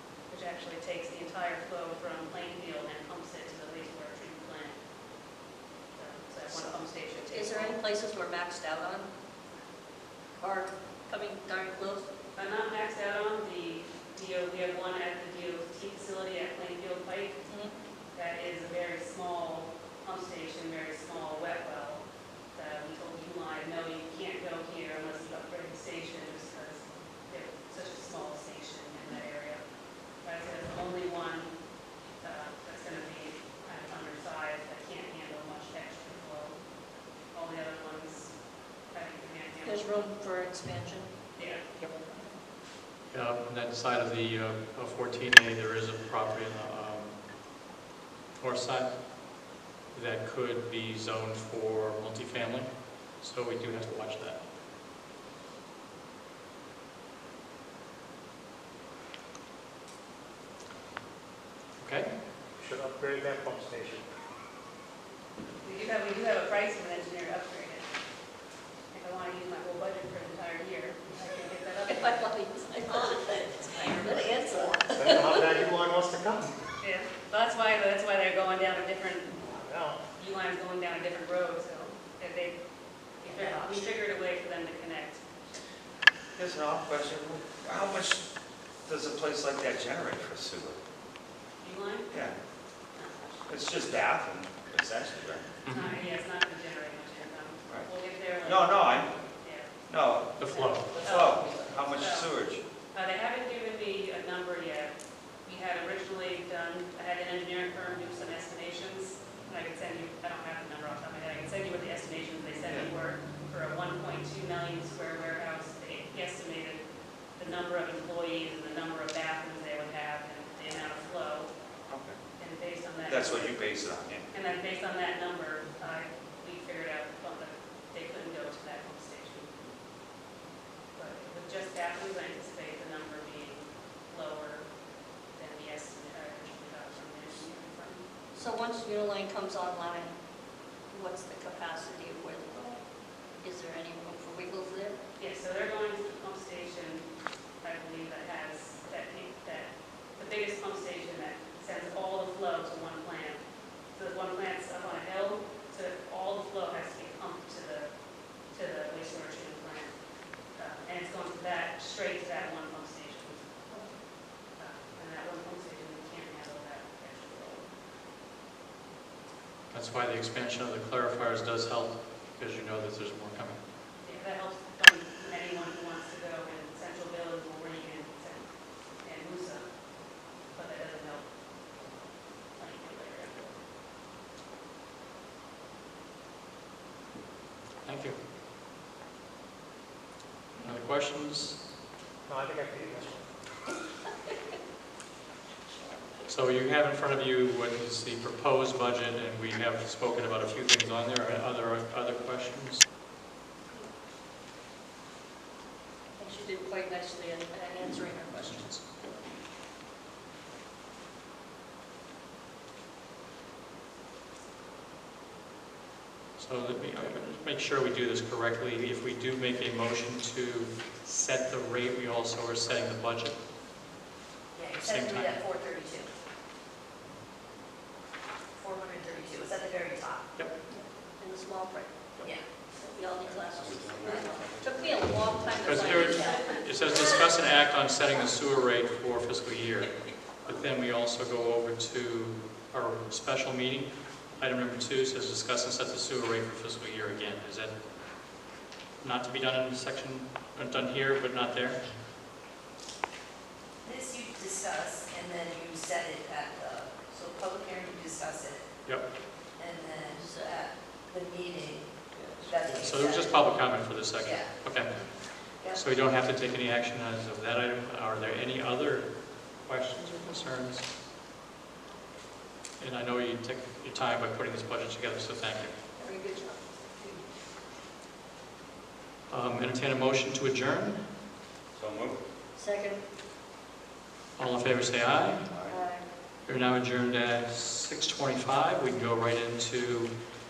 uh, water flow from Plainfield and pumps it to the wastewater treatment plant. So it's that one pump station. Is there any places we're maxed out on? Or coming darn close? I'm not maxed out on the DO, we have one at the DOT facility at Plainfield Pike. Mm-hmm. that is a very small pump station, very small wet well, that we told Uline, no, you can't go here unless you upgrade the station, just because they're such a small station in that area. That's the only one uh, that's going to be kind of undersized, that can't handle much extra flow. All the other ones, I think, can There's handle. room for expansion. Yeah. Yeah, on that side of the uh, of 14A, there is a property on the um, north side that could be zoned for multifamily, so we do have to watch that. Okay? Should upgrade that pump station. We do have, we do have a price for an engineer to upgrade it. If I want to use my whole budget for an entire year, I can get that If upgraded. I want to use my budget, I'm gonna answer. Depends on how bad Uline wants to come. Yeah, well, that's why, that's why they're going down a different, Now, Uline's going down a different road, so that they, we figured a way for them to connect. Here's an off question. How much does a place like that generate for sewer? Uline? Yeah, it's just bathroom, essentially, right? It's not, yeah, it's not gonna generate much income. Right. We'll get there like. No, no, I, Yeah. no, The flow. the flow, how much sewage? Uh, they haven't given me a number yet. We had originally done, I had an engineering firm do some estimations, and I could send you, I don't have the number off the top of my head, I can send you what the estimations they said they were for a one point two million square warehouse. They estimated the number of employees and the number of bathrooms they would have and the amount of flow, Okay. and based on that. That's what you base it on, yeah? And then based on that number, I, we figured out well, that they couldn't go to that pump station. But with just that, we would anticipate the number being lower than the estimate I originally got from the engineering firm. So once Uniline comes online, what's the capacity of where they're going? Is there any room for wiggles there? Yeah, so they're going to the pump station, I believe, that has, that, that, the biggest pump station that sends all the flow to one plant. So the one plant's up on a hill, so all the flow has to be pumped to the, to the wastewater treatment plant. Uh, And it's going to that, straight to that one pump station. Uh, And that one pump station, we can't handle that extra flow. That's why the expansion of the clarifiers does help, because you know that there's more coming. If that helps um, anyone who wants to go in Central Village or Reagan and- and Musa, but that doesn't help. Plainfield area. Thank you. Other questions? no, I think I can do this So you have in front of you what is the proposed budget, and we have spoken about a few things on there. Are there other questions? I think she did quite nicely in uh, in answering her questions. So let me, I'm gonna just make sure we do this correctly. If we do make a motion to set the rate, we also are setting the budget. Yeah, it Same says to time. be at four thirty-two. Four hundred thirty-two, it's at the very top. In the small print. Yeah. We all need glasses. Took me a long time to Because find there is- it out. It says discuss and act on setting the sewer rate for fiscal year. But then we also go over to our special meeting. Item number two says discuss and set the sewer rate for fiscal year again. Is that not to be done in section, uh, done here, but not there? This you discuss, and then you set it at the, so public hearing, you discuss it, Yep. and then at the meeting, that's. what you So it was set. just public comment for the second. Yeah. Okay. Yeah. So we don't have to take any action as of that item. Are there any other questions or concerns? And I know you took your time by putting this budget together, so thank you. Very good job. Um, Entertain a motion to adjourn. So move. Second. All in favor, say aye. uh, We're now adjourned at 6:25. We can go right into,